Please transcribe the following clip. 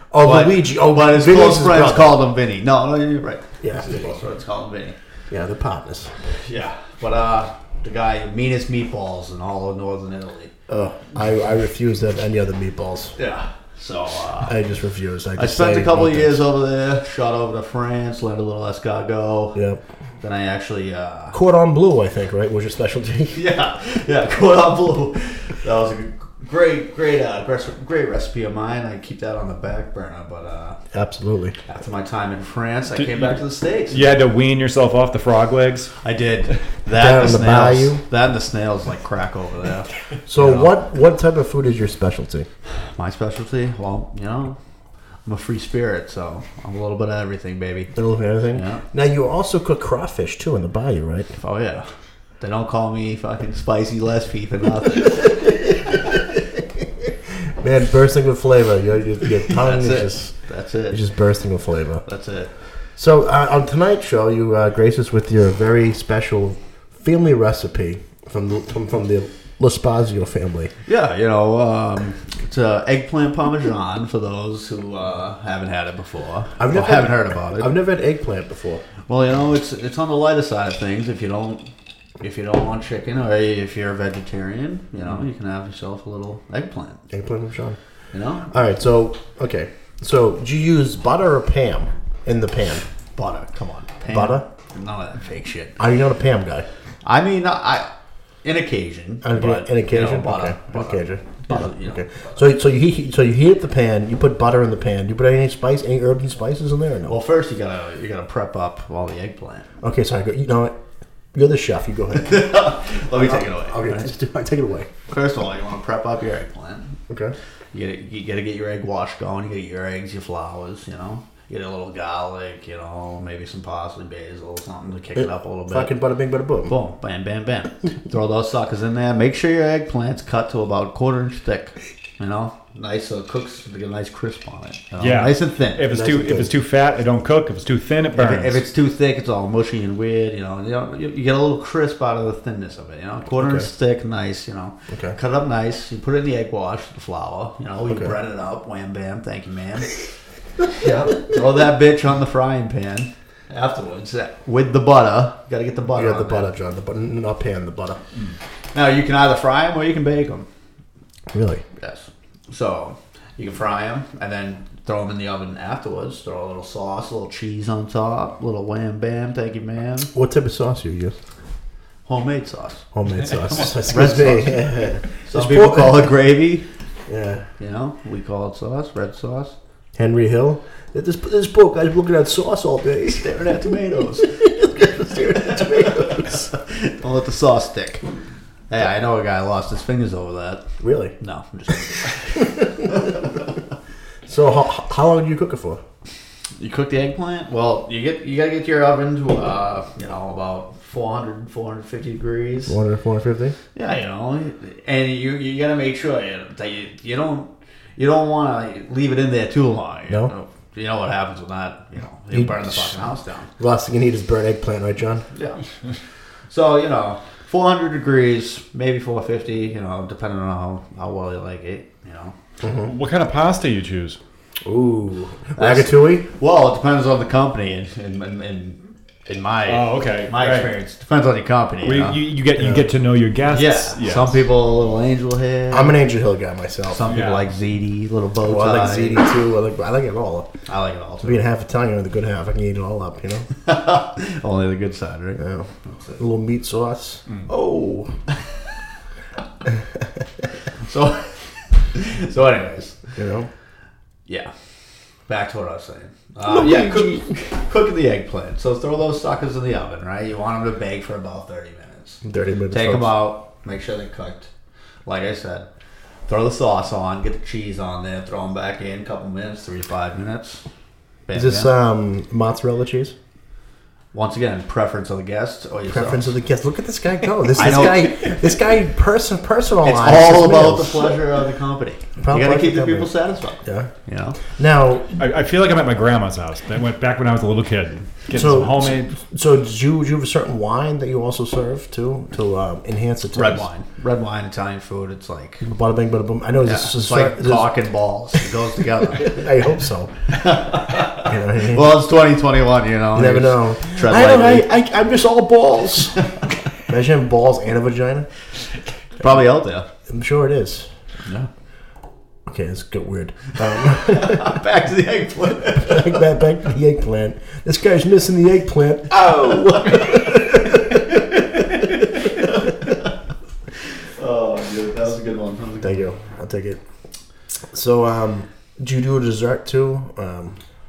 oh but- Luigi, oh but his Vinny's close friends brother. called him Vinny. No, no, you're right. Yeah. his close friends called him Vinny. Yeah, the partners. Yeah, but uh, the guy meanest meatballs in all of northern Italy. Oh, I, I refuse to have any other meatballs. Yeah, so. Uh, I just refuse. I, I just spent say a couple no of years over there, shot over to France, learned a little escargot. thanks. Yep. Then I actually uh, Cordon bleu, I think, right, was your specialty. yeah, yeah, cordon bleu. That was a great, great, uh, res- great recipe of mine. I keep that on the back burner. But uh, Absolutely. after my time in France, I came back to the states. You had to wean yourself off the frog legs. I did Down that. and in the the snails. bayou. That and the snails like crack over there. So, Yeah. what what type of food is your specialty? my specialty. Well, you know, I'm a free spirit, so I'm a little bit of everything, baby. Little of everything. Yeah. Now you also cook crawfish too in the bayou, right? Oh yeah. They don't call me fucking spicy Leslie for nothing. Man, bursting with flavor. Your, your, your tongue That's is it. just That's is it. just bursting with flavor. That's it. So uh, on tonight's show, you uh, grace us with your very special family recipe from the, from, from the L'Espazio family. Yeah, you know, um, it's uh, eggplant parmesan for those who uh, haven't had it before. I've or never- haven't heard about it. I've never had eggplant before. well, you know, it's it's on the lighter side of things. If you don't if you don't want chicken, or if you're a vegetarian, you know, you can have yourself a little eggplant. Eggplant parmesan. You know, All right. So okay. So do you use butter or Pam in the pan? butter. Come on, Pan- Butter? None of that fake shit. Are you not a Pam guy? I mean, I an occasion, An, but, an you know, Uh, occasion, butter, okay. butter. occasion. Butter, you know. Okay. So so you heat so you heat up the pan. You put butter in the pan. You put any spice, any herbs and spices in there? Or no. Well, first you gotta you gotta prep up all the eggplant. okay, sorry. Go, you know what? You're the chef. You go ahead. Let me Uh, take it away. okay, just, do- take it away. First of all, you want to prep up your eggplant. Okay. You gotta, you gotta get your egg wash going. You gotta get your eggs, your flowers, you know. You get a little garlic, you know, maybe some parsley, basil, something to kick it up a little bit. Fucking butter, bing, butter, boom. Boom, bam, bam, bam. Throw those suckers in there. Make sure your eggplant's cut to about a quarter inch thick, you know. Nice, so it cooks, to get a nice crisp on it. you know? Yeah. Nice and thin. If it's Nice too and if it's too fat, it don't cook. If it's too thin, it If, burns. it- if it's too thick, it's all mushy and weird. You know, you, know, you, you get a little crisp out of the thinness of it. You know, quarter inch Okay. thick, nice. You know, Okay. cut it up nice. You put it in the egg wash, the flour. You know, you Okay. bread it up. Wham bam, thank you, man. yeah, throw that bitch on the frying pan afterwards with the butter. You gotta get the butter. You got the on there. butter, John. The butter, not pan, the butter. Now you can either fry them or you can bake them. Really? Yes. So You can fry them and then throw them in the oven afterwards. Throw a little sauce, a little cheese on top, a little wham bam, thank you, ma'am. What type of sauce do you use? Homemade sauce. Homemade sauce. That's Red good. sauce. Yeah. Some It's people por- call it gravy. Yeah. You know, we call it sauce, red sauce. Henry Hill. This this poor guy's looking at sauce all day. Staring at tomatoes. Don't let the sauce stick. Hey, I know a guy lost his fingers over that. really? No, I'm just So how, how long do you cook it for? you cook the eggplant. Well, you get you gotta get your oven to uh, you know about 400, 450 degrees. 400, 450? Yeah, you know, and you you gotta make sure you, that you, you don't you don't want to leave it in there too long. You No. know, you know what happens with that. You know, You- you burn the fucking house down. Last thing you need is burnt eggplant, right, John? Yeah. so you know, 400 degrees, maybe 450. You know, depending on how how well you like it. You know. What kind of pasta you choose? Ooh. Ragatouille? Well, it depends on the company and and and. and in my Oh, okay. my Right. experience depends on your company. You Well, know? you, you, you get you get to know your guests. yeah, Yes. some people a little angel hair. I'm an Angel Hill guy myself. some people Yeah. Oh, like ziti, little bow tie. Well, I like ziti too. I like, I like it all. I like it all. too. Being half Italian or the good half, I can eat it all up, you know? Only the good side, right? Yeah. A little meat sauce. Mm. Oh. So, so, anyways, You know? yeah. Back to what I was saying. Uh, yeah, cook, cooking the eggplant. So throw those suckers in the oven, right? You want them to bake for about thirty minutes. 30 minutes. Take them folks. out, make sure they're cooked. Like I said, throw the sauce on, get the cheese on there, throw them back in. Couple minutes, three to five minutes. Bam, Is this bam. um, mozzarella cheese? once again preference of the guest or yourself? Preference of the guest. Look at this guy go. This, I this know. guy, this guy, person, personalized. It's all his about the meals. pleasure of the company. About you gotta keep the pleasure people satisfied. Yeah. You know. Now, I, I feel like I'm at my grandma's house. That went back when I was a little kid. Getting So- some homemade. so did you, do you have a certain wine that you also serve too to um, enhance the taste? red wine, red wine, Italian food. It's like Bada bing, bada boom. I know yeah, this is it's like this- cock and balls. It goes together. I hope so. you know what I mean? well, it's 2021. You know, you never it's- know. tread I don't. I, lightly. I, I'm just all balls. Imagine balls and a vagina. Probably out there. I'm sure it is. Yeah. Okay, let's get weird. Um, Back to the eggplant. back, back, back to the eggplant. This guy's missing the eggplant. Oh. oh, dude, that was a good one. Thank you. I'll take it. So, um, do you do a dessert too? Um,